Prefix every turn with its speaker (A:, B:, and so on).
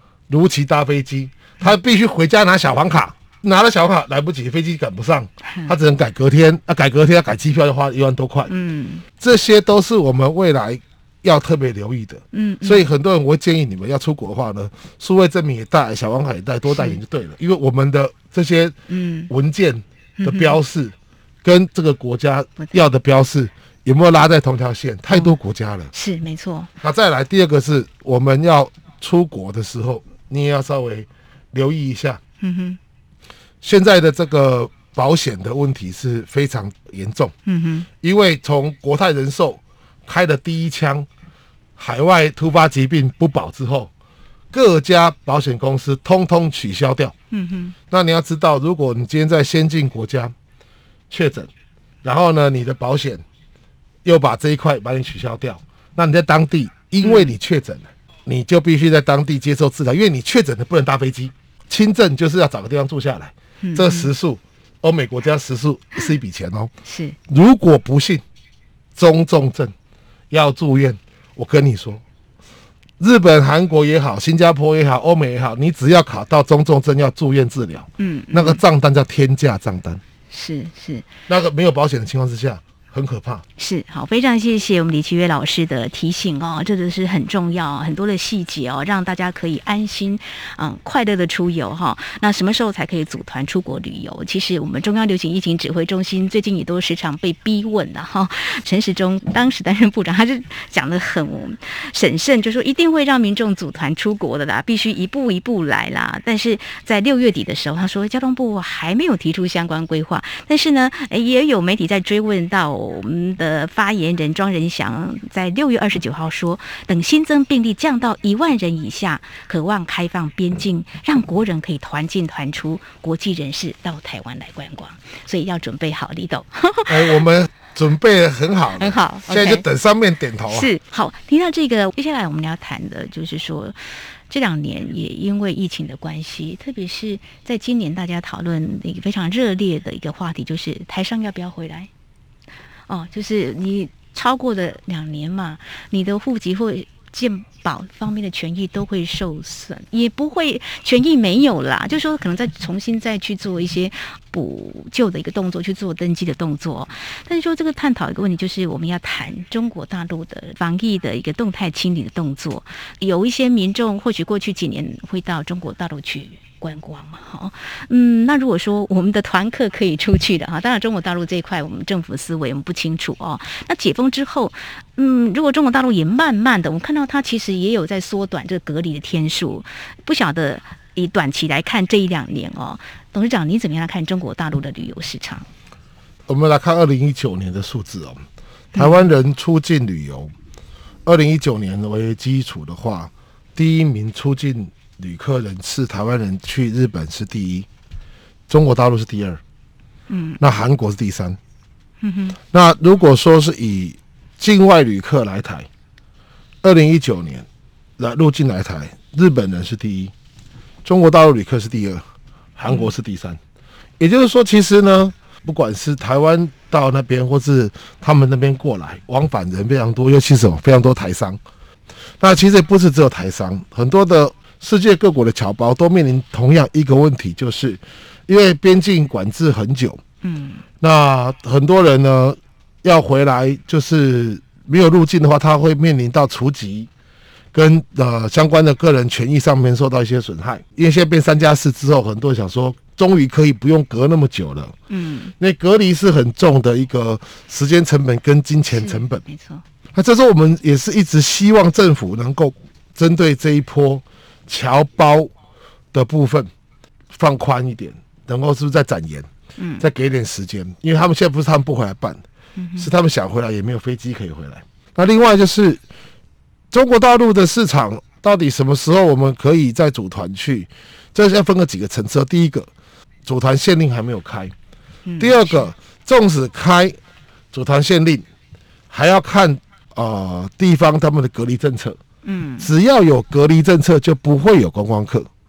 A: 如期搭飞机，他必须回家拿小黄卡。拿了小黄卡来不及，飞机赶不上，他只能改隔天。啊，改隔天要改机票，要花一万多块。嗯，这些都是我们未来要特别留意的。嗯，所以很多人我会建议你们要出国的话呢，数位证明也带，小黄卡也带，多带一点就对了。因为我们的这些嗯文件的标示跟这个国家要的标示有没有拉在同条线？太多国家了。
B: 是没错。
A: 那再来第二个是我们要出国的时候，你也要稍微留意一下。嗯哼。现在的这个保险的问题是非常严重，嗯哼，因为从国泰人寿开的第一枪，海外突发疾病不保之后，各家保险公司通通取消掉，嗯哼。那你要知道，如果你今天在先进国家确诊，然后呢，你的保险又把这一块把你取消掉，那你在当地，因为你确诊了，你就必须在当地接受治疗，因为你确诊了不能搭飞机，轻症就是要找个地方住下来。这个时数，欧美国家时数是一笔钱哦。是，如果不幸中重症要住院，我跟你说，日本、韩国也好，新加坡也好，欧美也好，你只要考到中重症要住院治疗，嗯，那个账单叫天价账单。是是，那个没有保险的情况之下，很可怕，
B: 是好，非常谢谢我们李奇岳老师的提醒哦，这个是很重要，很多的细节哦，让大家可以安心嗯快乐的出游哈。那什么时候才可以组团出国旅游？其实我们中央流行疫情指挥中心最近也都时常被逼问的哈。陈时中当时担任部长，他就讲的很审慎，就说一定会让民众组团出国的啦，必须一步一步来啦。但是在六月底的时候，他说交通部还没有提出相关规划，但是呢，也有媒体在追问到。我们的发言人庄仁祥在六月二十九号说，等新增病例降到一万人以下，渴望开放边境，让国人可以团进团出，国际人士到台湾来观光，所以要准备好，李董。
A: 哎，我们准备得很好，
B: 很好，
A: 现在就等上面点头啊。
B: 是好，听到这个，接下来我们要谈的就是说，这两年也因为疫情的关系，特别是在今年，大家讨论一个非常热烈的一个话题，就是台商要不要回来？哦，就是你超过了两年嘛，你的户籍或健保方面的权益都会受损，也不会权益没有啦，就说可能再重新再去做一些补救的一个动作，去做登记的动作。但是说这个探讨一个问题，就是我们要谈中国大陆的防疫的一个动态清理的动作，有一些民众或许过去几年会到中国大陆去。观光嘛，好，嗯，那如果说我们的团客可以出去的哈，当然中国大陆这一块我们政府思维我们不清楚哦。那解封之后，嗯，如果中国大陆也慢慢的，我们看到它其实也有在缩短这个隔离的天数，不晓得以短期来看这一两年哦，董事长你怎么样来看中国大陆的旅游市场？
A: 我们来看二零一九年的数字哦，台湾人出境旅游，二零一九年为基础的话，第一名出境。旅客人次，台湾人去日本是第一，中国大陆是第二，嗯，那韩国是第三，嗯哼。那如果说是以境外旅客来台，二零一九年来入境来台，日本人是第一，中国大陆旅客是第二，韩国是第三。嗯、也就是说，其实呢，不管是台湾到那边，或是他们那边过来，往返人非常多，尤其是非常多台商。那其实也不是只有台商，很多的。世界各国的侨胞都面临同样一个问题，就是因为边境管制很久，嗯，那很多人呢要回来，就是没有入境的话，他会面临到除籍跟呃相关的个人权益上面受到一些损害。因为现在变三加四之后，很多人想说，终于可以不用隔那么久了，嗯，那隔离是很重的一个时间成本跟金钱成本，没错。那这时候我们也是一直希望政府能够针对这一波。侨胞的部分放宽一点，然后是不是再展延？嗯，再给点时间，因为他们现在不是他们不回来办，嗯、是他们想回来也没有飞机可以回来。那另外就是中国大陆的市场到底什么时候我们可以再组团去？这要分个几个层次。第一个，组团限令还没有开；嗯、第二个，纵使开组团限令，还要看啊、呃、地方他们的隔离政策。嗯，只要有隔离政策，就不会有观光客。